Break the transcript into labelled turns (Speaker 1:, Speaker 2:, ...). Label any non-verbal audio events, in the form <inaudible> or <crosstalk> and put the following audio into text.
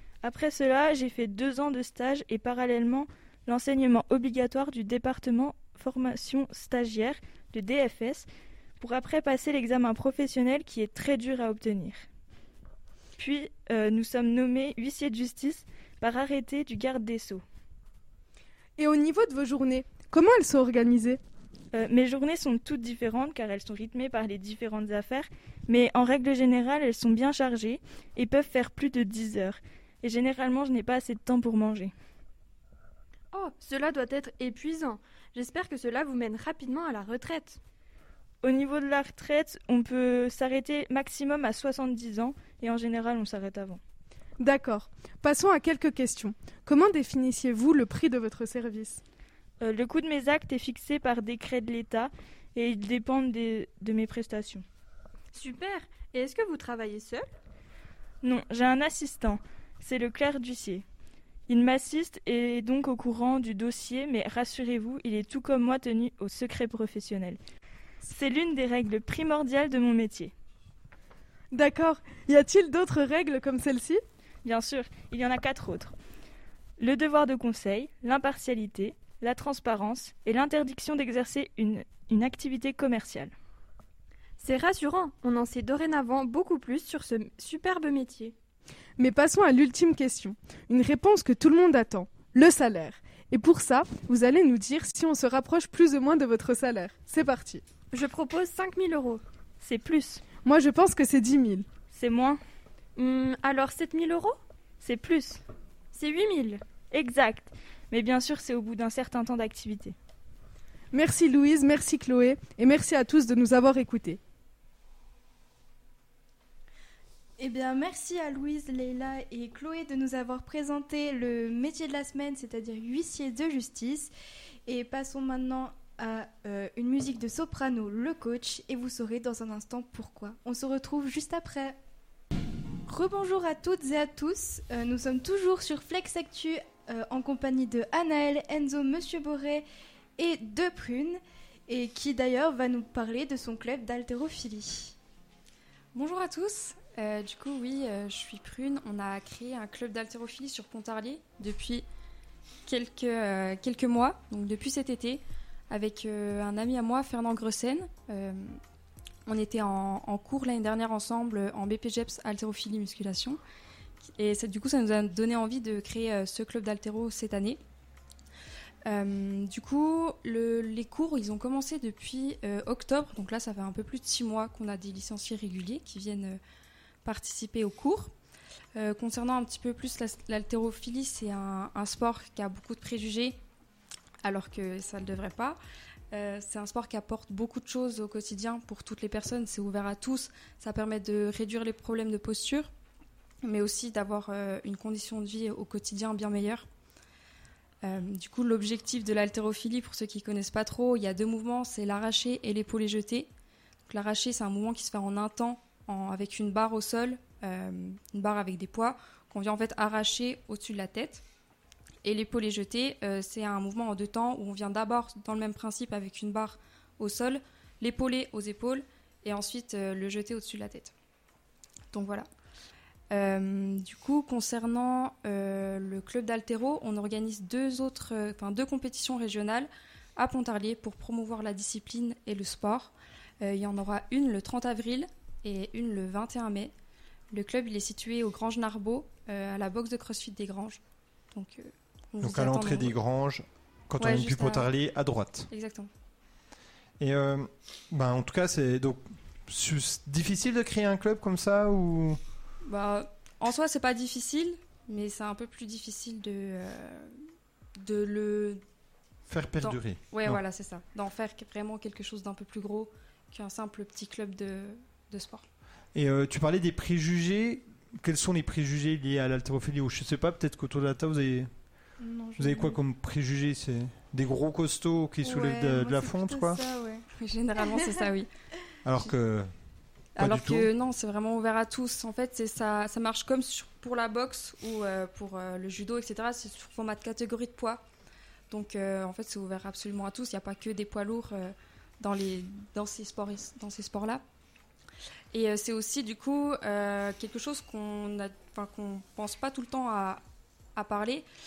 Speaker 1: Après cela, j'ai fait deux ans de stage et parallèlement l'enseignement obligatoire du département formation stagiaire, le DFS, pour après passer l'examen professionnel qui est très dur à obtenir. Puis euh, nous sommes nommés huissiers de justice par arrêté du garde des sceaux.
Speaker 2: Et au niveau de vos journées, comment elles sont organisées
Speaker 1: Euh, mes journées sont toutes différentes car elles sont rythmées par les différentes affaires, mais en règle générale, elles sont bien chargées et peuvent faire plus de 10 heures. Et généralement, je n'ai pas assez de temps pour manger.
Speaker 3: Oh, cela doit être épuisant. J'espère que cela vous mène rapidement à la retraite.
Speaker 1: Au niveau de la retraite, on peut s'arrêter maximum à 70 ans et en général, on s'arrête avant.
Speaker 2: D'accord. Passons à quelques questions. Comment définissiez-vous le prix de votre service
Speaker 1: Euh, le coût de mes actes est fixé par décret de l'État et il dépend des- de mes prestations.
Speaker 3: Super Et est-ce que vous travaillez seul
Speaker 1: Non, j'ai un assistant. C'est le clerc d'huissier. Il m'assiste et est donc au courant du dossier, mais rassurez-vous, il est tout comme moi tenu au secret professionnel. C'est l'une des règles primordiales de mon métier.
Speaker 2: D'accord. Y a-t-il d'autres règles comme celle-ci
Speaker 1: Bien sûr, il y en a quatre autres. Le devoir de conseil, l'impartialité, la transparence et l'interdiction d'exercer une, une activité commerciale.
Speaker 3: C'est rassurant, on en sait dorénavant beaucoup plus sur ce superbe métier.
Speaker 2: Mais passons à l'ultime question, une réponse que tout le monde attend, le salaire. Et pour ça, vous allez nous dire si on se rapproche plus ou moins de votre salaire. C'est parti.
Speaker 3: Je propose 5000 euros.
Speaker 1: C'est plus.
Speaker 2: Moi, je pense que c'est 10 000.
Speaker 1: C'est moins.
Speaker 3: Hmm, alors 7000 euros
Speaker 1: C'est plus.
Speaker 3: C'est 8000.
Speaker 1: Exact. Mais bien sûr, c'est au bout d'un certain temps d'activité.
Speaker 2: Merci Louise, merci Chloé, et merci à tous de nous avoir écoutés.
Speaker 4: Eh bien, merci à Louise, Leila et Chloé de nous avoir présenté le métier de la semaine, c'est-à-dire huissier de justice. Et passons maintenant à euh, une musique de soprano, le coach, et vous saurez dans un instant pourquoi. On se retrouve juste après. Rebonjour à toutes et à tous. Euh, nous sommes toujours sur Flex Actu euh, en compagnie de Anaël, Enzo, Monsieur Boré et De Prune, et qui d'ailleurs va nous parler de son club d'haltérophilie.
Speaker 5: Bonjour à tous. Euh, du coup, oui, euh, je suis Prune. On a créé un club d'haltérophilie sur Pontarlier depuis quelques, euh, quelques mois, donc depuis cet été, avec euh, un ami à moi, Fernand Gressen. Euh, on était en, en cours l'année dernière ensemble euh, en BPGEPS haltérophilie musculation. Et ça- du coup, ça nous a donné envie de créer euh, ce club d'haltéro cette année. Euh, du coup, le- les cours, ils ont commencé depuis euh, octobre. Donc là, ça fait un peu plus de six mois qu'on a des licenciés réguliers qui viennent euh, participer aux cours. Euh, concernant un petit peu plus l'as- l'haltérophilie, c'est un, un sport qui a beaucoup de préjugés, alors que ça ne devrait pas. Euh, c'est un sport qui apporte beaucoup de choses au quotidien pour toutes les personnes. C'est ouvert à tous. Ça permet de réduire les problèmes de posture, mais aussi d'avoir euh, une condition de vie au quotidien bien meilleure. Euh, du coup, l'objectif de l'haltérophilie, pour ceux qui connaissent pas trop, il y a deux mouvements, c'est l'arraché et l'épaulé jeté. Donc, L'arraché, c'est un mouvement qui se fait en un temps, en- avec une barre au sol, euh, une barre avec des poids, qu'on vient en fait arracher au-dessus de la tête. Et l'épaulé jeté, euh, c'est un mouvement en deux temps où on vient d'abord dans le même principe avec une barre au sol, l'épaulé aux épaules et ensuite euh, le jeter au-dessus de la tête. Donc voilà. Euh, du coup, concernant euh, le club d'Altero, on organise deux autres, euh, enfin deux compétitions régionales à Pontarlier pour promouvoir la discipline et le sport. Euh, il y en aura une le 30 avril et une le 21 mai. Le club il est situé aux Granges Narbeau, euh, à la boxe de CrossFit des Granges. Donc, euh, on
Speaker 6: Donc
Speaker 5: vous
Speaker 6: à
Speaker 5: y attend
Speaker 6: l'entrée des
Speaker 5: nombreux.
Speaker 6: granges, quand
Speaker 5: Ouais,
Speaker 6: on est du
Speaker 5: juste à-
Speaker 6: Pontarlier, à droite.
Speaker 5: Exactement.
Speaker 6: Et euh, ben, en tout cas, c'est donc C'est difficile de créer un club comme ça ou
Speaker 5: Bah, en soi, c'est pas difficile, mais c'est un peu plus difficile de, euh, de le.
Speaker 6: Faire
Speaker 5: d'en-
Speaker 6: perdurer.
Speaker 5: Ouais,
Speaker 6: Non.
Speaker 5: voilà, c'est ça. D'en faire que- vraiment quelque chose d'un peu plus gros qu'un simple petit club de, de sport.
Speaker 6: Et euh, tu parlais des préjugés. Quels sont les préjugés liés à l'haltérophilie Ou je sais pas, peut-être qu'autour de la table, vous avez,
Speaker 4: Non,
Speaker 6: vous avez quoi comme préjugés C'est des gros costauds qui soulèvent de- de, la fonte, quoi
Speaker 5: <laughs> Généralement, c'est ça, oui.
Speaker 6: Alors que. Pas
Speaker 5: Alors
Speaker 6: du
Speaker 5: que
Speaker 6: tout.
Speaker 5: non, c'est vraiment ouvert à tous. En fait, c'est ça, ça marche comme sur- pour la boxe ou euh, pour euh, le judo, etc. C'est sur format de catégorie de poids. Donc, euh, en fait, c'est ouvert absolument à tous. Il n'y a pas que des poids lourds euh, dans, les, dans ces sports, dans ces sports-là. Et euh, c'est aussi, du coup, euh, quelque chose qu'on ne pense pas tout le temps à, à parler.